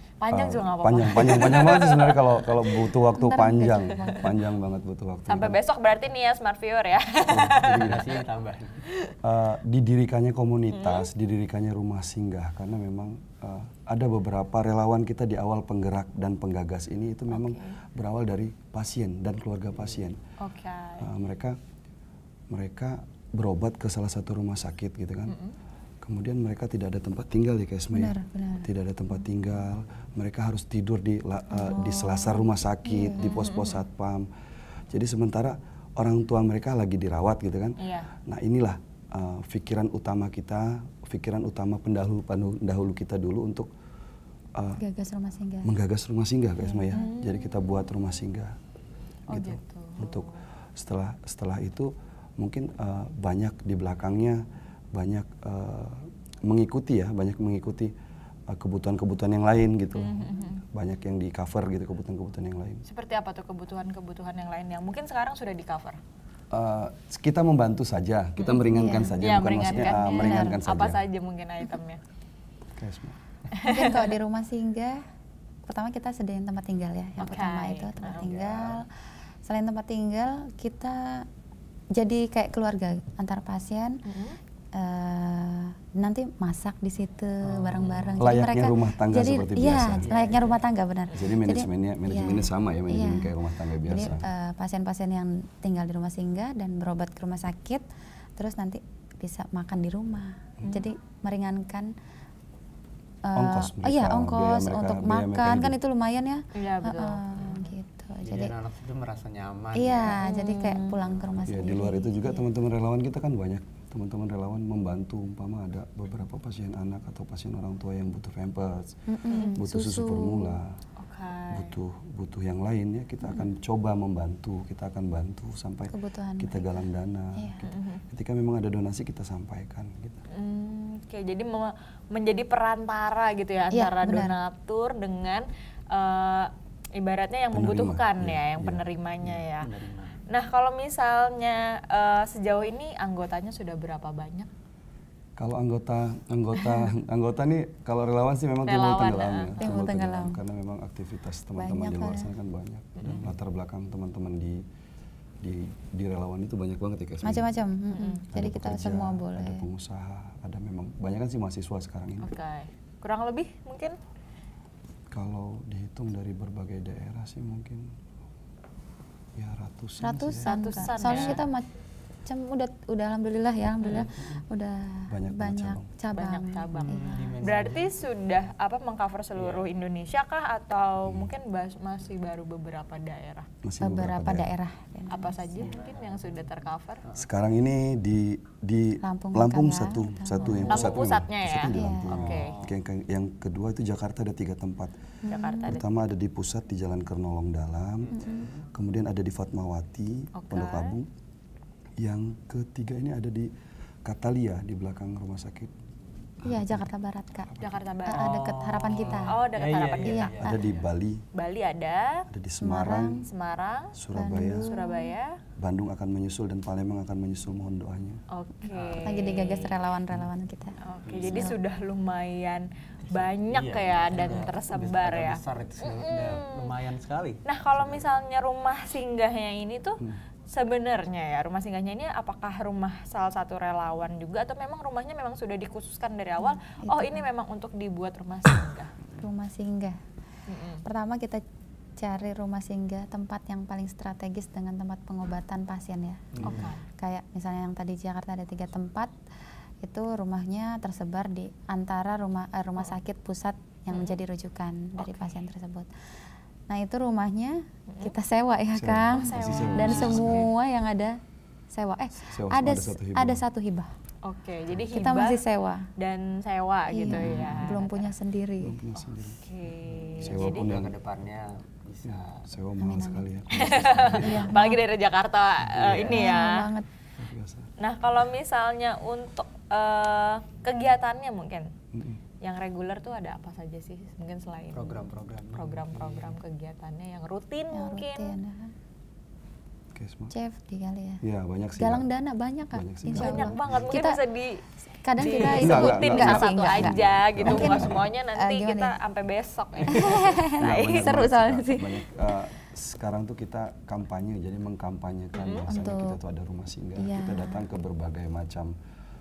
Panjang Uh, juga nggak apa-apa. Panjang, panjang, panjang banget sih sebenarnya kalau kalau butuh waktu Ntar panjang, panjang banget butuh waktu. Sampai besok berarti nih ya Smart Viewer ya. Durasinya tambah. Eh, didirikannya komunitas, didirikannya rumah singgah karena memang eh, ada beberapa relawan kita di awal penggerak dan penggagas ini itu memang berawal dari pasien dan keluarga pasien. Oke. Eh, mereka mereka berobat ke salah satu rumah sakit gitu kan. Kemudian mereka tidak ada tempat tinggal ya Ismail. Benar, benar. Tidak ada tempat tinggal. Mereka harus tidur di la- eh, di selasar rumah sakit, di pos-pos satpam. Jadi sementara orang tua mereka lagi dirawat gitu kan. Iya. Nah inilah uh, pikiran utama kita, pikiran utama pendahulu pendahulu kita dulu untuk uh, Gagas rumah singgah. menggagas rumah singgah Kak Isma ya. Jadi kita buat rumah singgah. Oh, gitu. Untuk setelah setelah itu mungkin uh, banyak di belakangnya banyak uh, mengikuti ya, banyak mengikuti uh, kebutuhan-kebutuhan yang lain gitu. Banyak yang di cover gitu kebutuhan-kebutuhan yang lain. Seperti apa tuh kebutuhan-kebutuhan yang lain yang mungkin sekarang sudah di cover? Uh, kita membantu saja, kita meringankan saja, Ya, bukan maksudnya uh, meringankan saja. Apa saja mungkin itemnya? Kak Isma. Mungkin kalau di rumah singgah, pertama kita sediain tempat tinggal ya. Yang Oke. pertama itu tempat Ah, tinggal. Selain tempat tinggal, kita jadi kayak keluarga antar pasien. Eh, nanti masak di situ bareng-bareng. Jadi Layaknya rumah tangga jadi, seperti iya, biasa. layaknya rumah tangga benar. Jadi manajemennya manajemennya iya, sama ya, manajemen iya. kayak rumah tangga Jadi biasa. eh, pasien-pasien yang tinggal di rumah singgah dan berobat ke rumah sakit, terus nanti bisa makan di rumah. Jadi meringankan eh, Ongkos oh iya mereka, ongkos mereka- untuk mereka makan kan itu lumayan ya. Iya, betul. Heeh, gitu. Jadi, Jadi anak itu merasa nyaman. iya, jadi kayak pulang ke rumah Ya, sendiri. di luar itu juga teman-teman relawan kita kan banyak teman-teman relawan membantu umpama ada beberapa pasien anak atau pasien orang tua yang butuh pampers, Mm-mm, butuh susu, susu. formula, Oke. butuh butuh yang lain ya kita akan coba membantu, kita akan bantu sampai Kebutuhan kita galang dana. Iya. gitu. Ketika memang ada donasi kita sampaikan gitu. Hmm, Oke, jadi mem- menjadi perantara gitu ya Iya, antara benar. donatur dengan eh, ibaratnya yang Penerima, membutuhkan iya, ya, yang iya, penerimanya ya. Penerima. Nah, kalau misalnya eh, sejauh ini anggotanya sudah berapa banyak? Kalau anggota anggota anggota nih kalau relawan sih memang timbul Relawan, tenggelam ah. ya, Timbul timbul tenggelam. karena memang aktivitas teman-teman di luar ya. sana kan banyak dan latar belakang teman-teman di di di relawan itu banyak banget ya. Macam-macam. Ada Jadi kita pekerja, semua boleh. Ada pengusaha, ada memang banyak kan sih mahasiswa sekarang ini. Oke. Kurang lebih mungkin Kalau dihitung dari berbagai daerah sih mungkin ya ratusan. sih ya. Ratusan, Kak. Ratusan Soalnya ya. kita ma- macam udah udah alhamdulillah ya alhamdulillah udah Banyak banyak, cabang. Banyak cabang. Iya. Berarti sudah apa mengcover seluruh Indonesia kah atau mungkin bas- masih baru beberapa daerah? Masih beberapa daerah. Apa saja mungkin yang sudah tercover? Sekarang ini di di Lampung Lampung, kan ya? satu satu yang Lampung pusat pusatnya memang. ya? Pusatnya di Iya. Lampung. Oke. Yang, ke- yang kedua itu Jakarta ada tiga tempat. Jakarta ada Pertama ada di pusat di Jalan Kernolong Dalam, kemudian ada di Fatmawati, Oke. Pondok Labu. Yang ketiga ini ada di Katalia di belakang rumah sakit. Iya Jakarta Barat kak. Jakarta Ah, Barat. ah, deket harapan kita. Oh, dekat Ya, iya, harapan iya, kita. iya. Ada di Bali, Bali ada, ada di Semarang, Semarang, Surabaya, Surabaya. Bandung akan menyusul dan Palembang akan menyusul mohon doanya. Oke. Lagi digagas relawan-relawan kita. Oke, jadi sudah lumayan banyak ya dan tersebar ya. besar itu sudah, udah lumayan sekali. Nah, kalau misalnya rumah singgahnya ini tuh Hmm. Sebenarnya ya rumah singgahnya ini apakah rumah salah satu relawan juga atau memang rumahnya memang sudah dikhususkan dari awal? Hmm, oh, ini memang untuk dibuat rumah singgah. Rumah singgah. Mm-mm. Pertama kita cari rumah singgah tempat yang paling strategis dengan tempat pengobatan pasien ya. Oke. Kayak misalnya yang tadi di Jakarta ada tiga tempat itu rumahnya tersebar di antara rumah eh, rumah sakit pusat yang menjadi rujukan dari pasien tersebut. Nah itu rumahnya kita sewa ya Sewa. Kang, Oh, sewa. sewa. dan semua yang ada sewa. Eh Sewa, ada ada satu hibah. ada satu hibah. Oke, jadi Kita hibah masih sewa. dan sewa gitu Iya, ya. Belum punya sendiri. Belum punya sendiri. Oke. Sewa Jadi pun yang ke depannya bisa sewa mahal sekali ya. Iya. apalagi dari Jakarta eh, ini ya. Mahal banget. Luar biasa. Nah, kalau misalnya untuk eh, kegiatannya mungkin. Yang reguler tuh ada apa saja sih? Mungkin selain program-program. program-program kegiatannya yang rutin Yang mungkin. rutin. ya. Oke, semua. Chef di kali ya. Ya banyak sih. Galang dana banyak kak. Banyak sih. Insya Banyak Allah. banget. Mungkin Kita bisa di kadang kita Enggak, itu enggak, enggak, nggak enggak. satu enggak, aja gitu, Mungkin, nggak semuanya nanti gimana kita sampai besok ya. Nah, banyak Seru soalnya sih. Banyak, eh, sekarang tuh kita kampanye, jadi mengkampanyekan bahwasanya Untuk- kita tuh ada rumah singgah. Iya. Kita datang ke berbagai macam